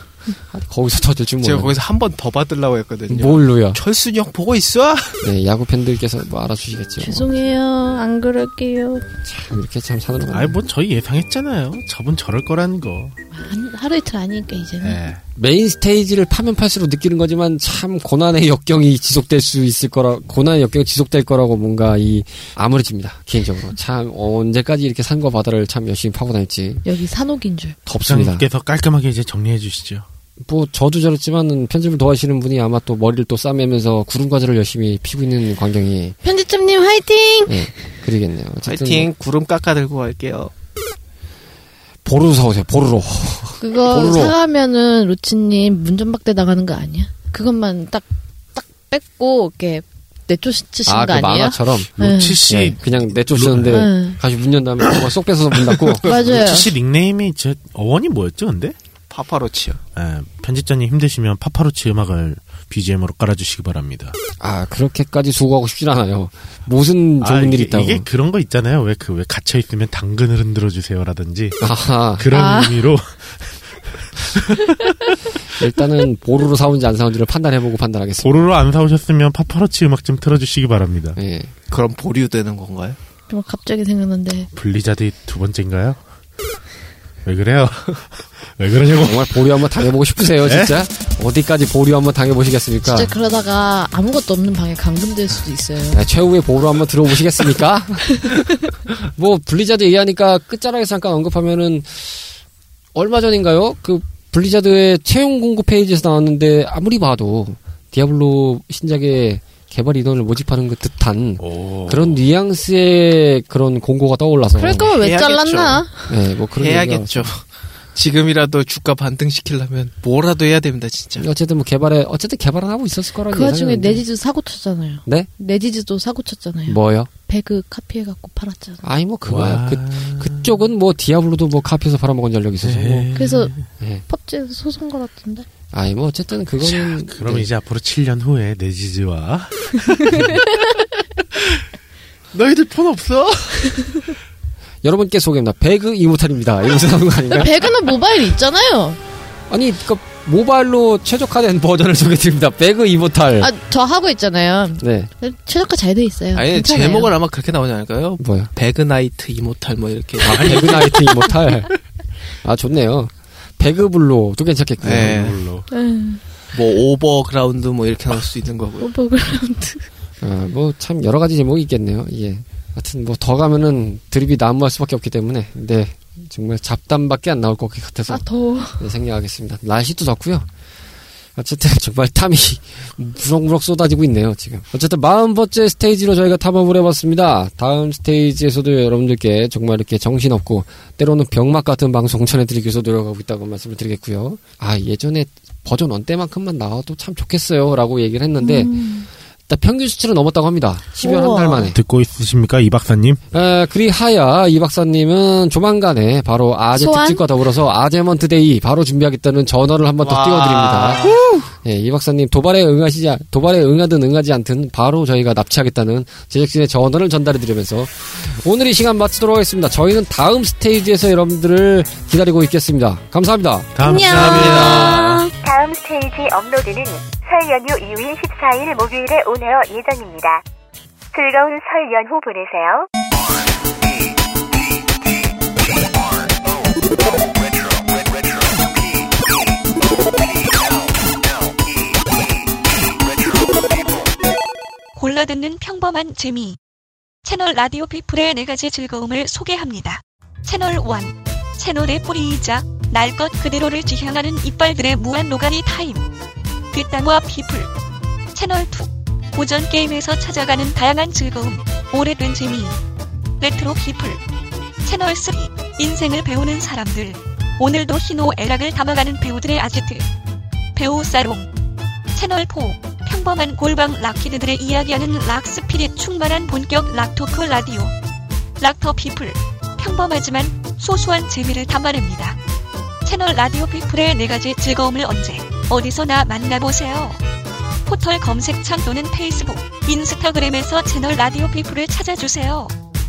아, 거기서 터질 줄 제가 몰라. 거기서 한 번 더 받으려고 했거든요. 뭘로요? 철순이 형 보고 있어? 네, 야구 팬들께서 뭐 알아주시겠죠. 죄송해요. 안 그럴게요. 참, 이렇게 참 사느라고. 아이 뭐 저희 예상했잖아요. 저분 저럴 거라는 거. 한- 하루 이틀 아니니까 이제는. 예. 메인 스테이지를 파면 팔수록 느끼는 거지만 참 고난의 역경이 지속될 수 있을 거라 고난의 역경이 지속될 거라고 뭔가 이 아무래집니다 개인적으로 참 언제까지 이렇게 산과 바다를 참 열심히 파고 다닐지 여기 산옥인 줄. 덥습니다. 부장님께서 깔끔하게 음, 이제 정리해 주시죠. 뭐 저도 저렇지만 편집을 도와주시는 분이 아마 또 머리를 또 싸매면서 구름 과자를 열심히 피고 있는 광경이 편집점님 화이팅! 예, 그리겠네요. 어쨌든 뭐 파이팅 구름 깎아 들고 갈게요. 보루 사오세요. 보루로. 그거 볼로. 사가면은 로치님 문전박대 나가는 거 아니야? 그것만 딱, 딱 뺏고, 이렇게 내쫓으신 아, 거 그 아니에요? 만화처럼 응. 칠씨 예, 그냥 내쫓으는데 응. 가시 문 연 다음에 정말 쏙 뺏어서 문 닫고 맞아요. 칠씨 닉네임이 제 어원이 뭐였죠, 근데? 파파로치요. 예, 편집자님 힘드시면 파파로치 음악을 BGM으로 깔아주시기 바랍니다. 아 그렇게까지 수고하고 싶진 않아요. 모순 좋은 아, 일이 이게, 있다고. 이게 그런 거 있잖아요. 왜 그 왜 갇혀 있으면 당근을 흔들어 주세요라든지 아하 그런 아. 의미로 일단은 보루로 사온지 안 사온지를 판단해보고 판단하겠습니다. 보로로 안 사오셨으면 파파로치 음악 좀 틀어주시기 바랍니다. 예. 그럼 보류되는 건가요? 정말 갑자기 생각났는데. 블리자드 두 번째인가요? 왜 그래요? 왜 그러냐고? 정말 보류 한번 당해보고 싶으세요, 예? 진짜? 어디까지 보류 한번 당해보시겠습니까? 진짜 그러다가 아무것도 없는 방에 감금될 수도 있어요. 네, 최후의 보루 한번 들어보시겠습니까? 뭐 블리자드 얘기하니까 끝자락에 잠깐 언급하면은 얼마 전인가요? 그 블리자드의 채용 공고 페이지에서 나왔는데 아무리 봐도 디아블로 신작의 개발 인원을 모집하는 그 듯한 그런 뉘앙스의 그런 공고가 떠올라서 그럴 거면 왜 음, 해야겠죠. 잘랐나? 네, 뭐 그런 얘기가 해야겠죠. 지금이라도 주가 반등시키려면 뭐라도 해야 됩니다, 진짜. 어쨌든 뭐 개발에 어쨌든 개발은 하고 있었을 거라고 그 와중에 예상하는데. 네지즈 사고 쳤잖아요. 네? 네지즈도 사고 쳤잖아요. 뭐요? 배그 카피해갖고 팔았잖아. 아니 뭐 그거야. 그 그쪽은 뭐 디아블로도 뭐 카피해서 팔아먹은 전력이 있어서 네. 뭐. 그래서 음, 예. 펍지에서 소송 걸었던데. 아니 뭐 어쨌든 그거는 그럼 네. 이제 앞으로 7년 후에 내지즈와 너희들 폰 없어? 여러분께 소개합니다. 배그 이모탈입니다. 이러면서 나오는 거 아닌가요? 배그는 모바일 있잖아요. 아니, 그, 모바일로 최적화된 버전을 소개드립니다. 배그 이모탈. 아, 저 하고 있잖아요. 네. 최저가 잘 돼 있어요. 예. 아니 괜찮아요. 제목은 아마 그렇게 나오지 않을까요? 뭐야. 배그나이트 이모탈 뭐 이렇게. 아, 배그 나이트 이모탈. 아, 좋네요. 배그 블로도 괜찮겠고요. 네. 음. 물론. 응, 뭐 오버그라운드 뭐 이렇게 나올 수 있는 거고요. 오버그라운드. 아, 뭐, 참, 여러 가지 제목이 있겠네요. 예. 하여튼, 뭐, 더 가면은 드립이 난무할 수 밖에 없기 때문에, 네. 정말 잡담밖에 안 나올 것 같아서. 아, 더워. 네, 생략하겠습니다. 날씨도 덥고요. 어쨌든 정말 탐이 무럭무럭 쏟아지고 있네요, 지금. 어쨌든 40번째 스테이지로 저희가 탐험을 해봤습니다. 다음 스테이지에서도 여러분들께 정말 이렇게 정신없고, 때로는 병맛 같은 방송 전해드리기 위해서 노력하고 있다고 말씀을 드리겠고요. 아, 예전에 버전 1 때만큼만 나와도 참 좋겠어요. 라고 얘기를 했는데, 일단 평균 수치를 넘었다고 합니다. 10여 음. 우와. 한달 만에. 듣고 있으십니까 이 박사님? 에, 그리하야 이 박사님은 조만간에 바로 아재 소환? 특집과 더불어서 아재먼트 데이 바로 준비하겠다는 전화를 한 번 더 와. 띄워드립니다. 예, 이 박사님 도발에 응하시지 않- 도발에 응하든 응하지 않든 바로 저희가 납치하겠다는 제작진의 전화를 전달해드리면서 오늘 이 시간 마치도록 하겠습니다. 저희는 다음 스테이지에서 여러분들을 기다리고 있겠습니다. 감사합니다. 다음 다음 스테이지 업로드는 설 연휴 2월 14일 목요일에 온에어 예정입니다. 즐거운 설 연휴 보내세요. 골라듣는 평범한 재미. 채널 라디오 피플의 네 가지 즐거움을 소개합니다. 채널 1. 채널의 뿌리이자 날 것 그대로를 지향하는 이빨들의 무한 노가리 타임. 뒷땅과 피플. 채널 2. 고전 게임에서 찾아가는 다양한 즐거움, 오래된 재미. 레트로 피플. 채널 3. 인생을 배우는 사람들. 오늘도 희노애락을 담아가는 배우들의 아지트. 배우 사롱. 채널 4. 평범한 골방 락키드들의 이야기하는 락스피릿 충만한 본격 락토크 라디오 락터 피플 평범하지만 소소한 재미를 담아냅니다 채널 라디오 피플의 네 가지 즐거움을 언제 어디서나 만나보세요 포털 검색창 또는 페이스북 인스타그램에서 채널 라디오 피플을 찾아주세요